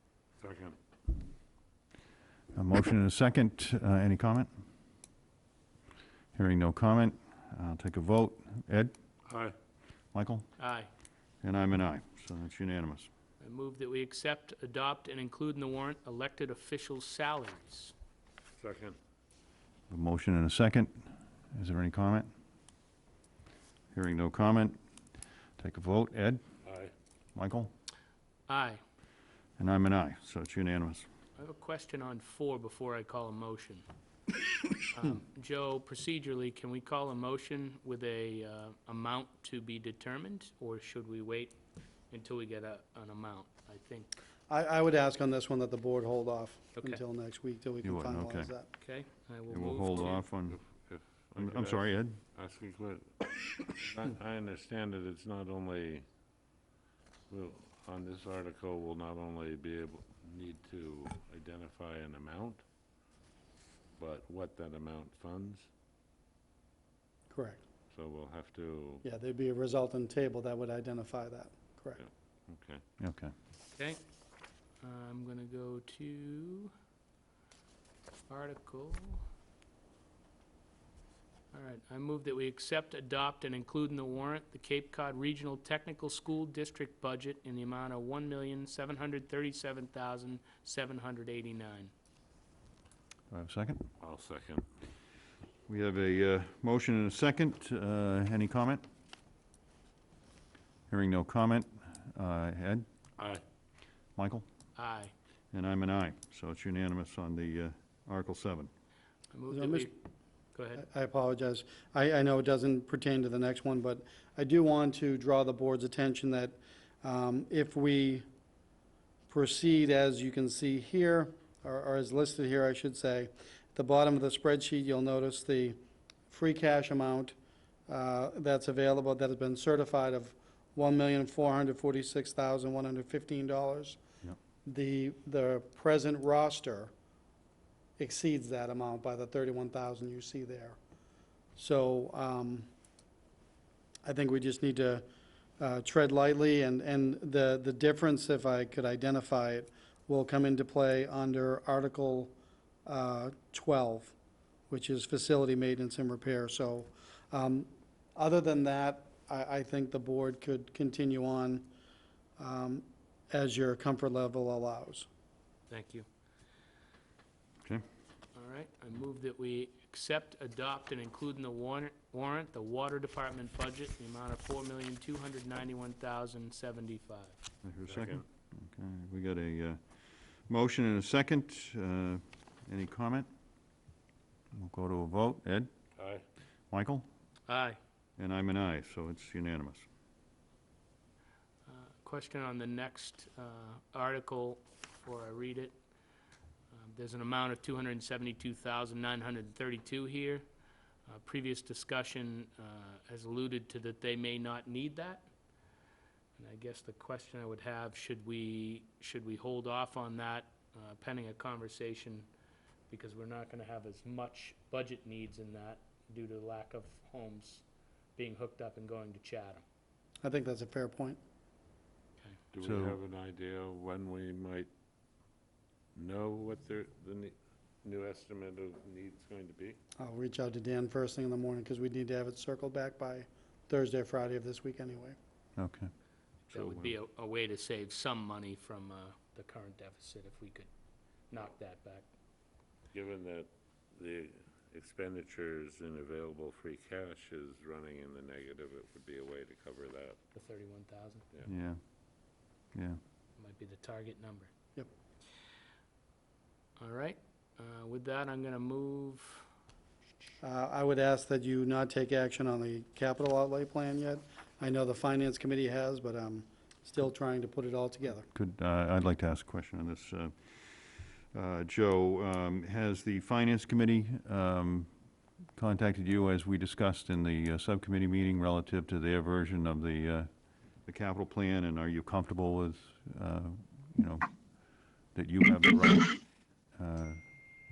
Second. A motion and a second. Uh, Any comment? Hearing no comment, I'll take a vote. Ed? Aye. Michael? Aye. And I'm an aye, so that's unanimous. I move that we accept, adopt, and include in the warrant elected officials' salaries. Second. A motion and a second. Is there any comment? Hearing no comment, take a vote. Ed? Aye. Michael? Aye. And I'm an aye, so it's unanimous. I have a question on four before I call a motion. Um, Joe, procedurally, can we call a motion with a uh, amount to be determined, or should we wait until we get a- an amount? I think, I, I would ask on this one that the board hold off Okay. until next week, till we can You would, okay. finalize that. okay, I will And we'll move hold to- off on, If I I'm- could I'm ask- sorry, Ed? Ask a question. I, I understand that it's not only, we'll, on this article, we'll not only be able, need to identify an amount, but what that amount funds, Correct. so we'll have to, Yeah, there'd be a resultant table that would identify that, correct. okay. Okay. Okay, I'm going to go to article. All right, I move that we accept, adopt, and include in the warrant the Cape Cod Regional Technical School District budget in the amount of one million, seven hundred thirty-seven thousand, seven hundred eighty-nine. Do I have a second? I'll second. We have a uh, motion and a second. Uh, Any comment? Hearing no comment. Uh, Ed? Aye. Michael? Aye. And I'm an aye, so it's unanimous on the uh, Article I 7. move Now, that we, Mr. go ahead. I I apologize. I, I know it doesn't pertain to the next one, but I do want to draw the board's attention that um, if we proceed, as you can see here, or or as listed here, I should say, at the bottom of the spreadsheet, you'll notice the free cash amount uh, that's available, that has been certified of $1,446,115. Yep. The, the present roster exceeds that amount by the 31,000 you see there. So um, I think we just need to uh, tread lightly, and, and the, the difference, if I could identify it, will come into play under Article uh, 12, which is facility maintenance and repair. So um, other than that, I, I think the board could continue on um, as your comfort level allows. Thank you. Okay. All right, I move that we accept, adopt, and include in the warrant, warrant, the Water Department budget, in the amount of four million, two hundred ninety-one thousand, seventy-five. I hear a second. Okay, we got a uh, motion and a second. Uh, Any comment? We'll go to a vote. Ed? Aye. Michael? Aye. And I'm an aye, so it's unanimous. Uh, Question on the next uh, article, before I read it. Um, There's an amount of 272,932 here. Uh, Previous discussion uh, has alluded to that they may not need that. And I guess the question I would have, should we, should we hold off on that uh, pending a conversation? Because we're not going to have as much budget needs in that due to the lack of homes being hooked up and going to Chatham. I think that's a fair point. Do So- we have an idea when we might know what the, the ne- new estimate of need's going to be? I'll reach out to Dan first thing in the morning, because we need to have it circled back by Thursday, or Friday of this week anyway. Okay. So That would when- be a, a way to save some money from, uh, the current deficit if we could knock that back. Given that the expenditures in available free cash is running in the negative, it would be a way to cover that. The thirty-one thousand Yeah. Yeah. might be the target number. Yep. All right, uh, with that, I'm gonna move, Uh, I would ask that you not take action on the capital outlay plan yet. I know the finance committee has, but I'm still trying to put it all together. Could, uh, I'd like to ask a question on this. uh, uh, Joe, um, has the Finance Committee um, contacted you as we discussed in the uh, subcommittee meeting relative to their version of the, uh, the capital plan? And are you comfortable with, uh, you know, that you have the right, uh,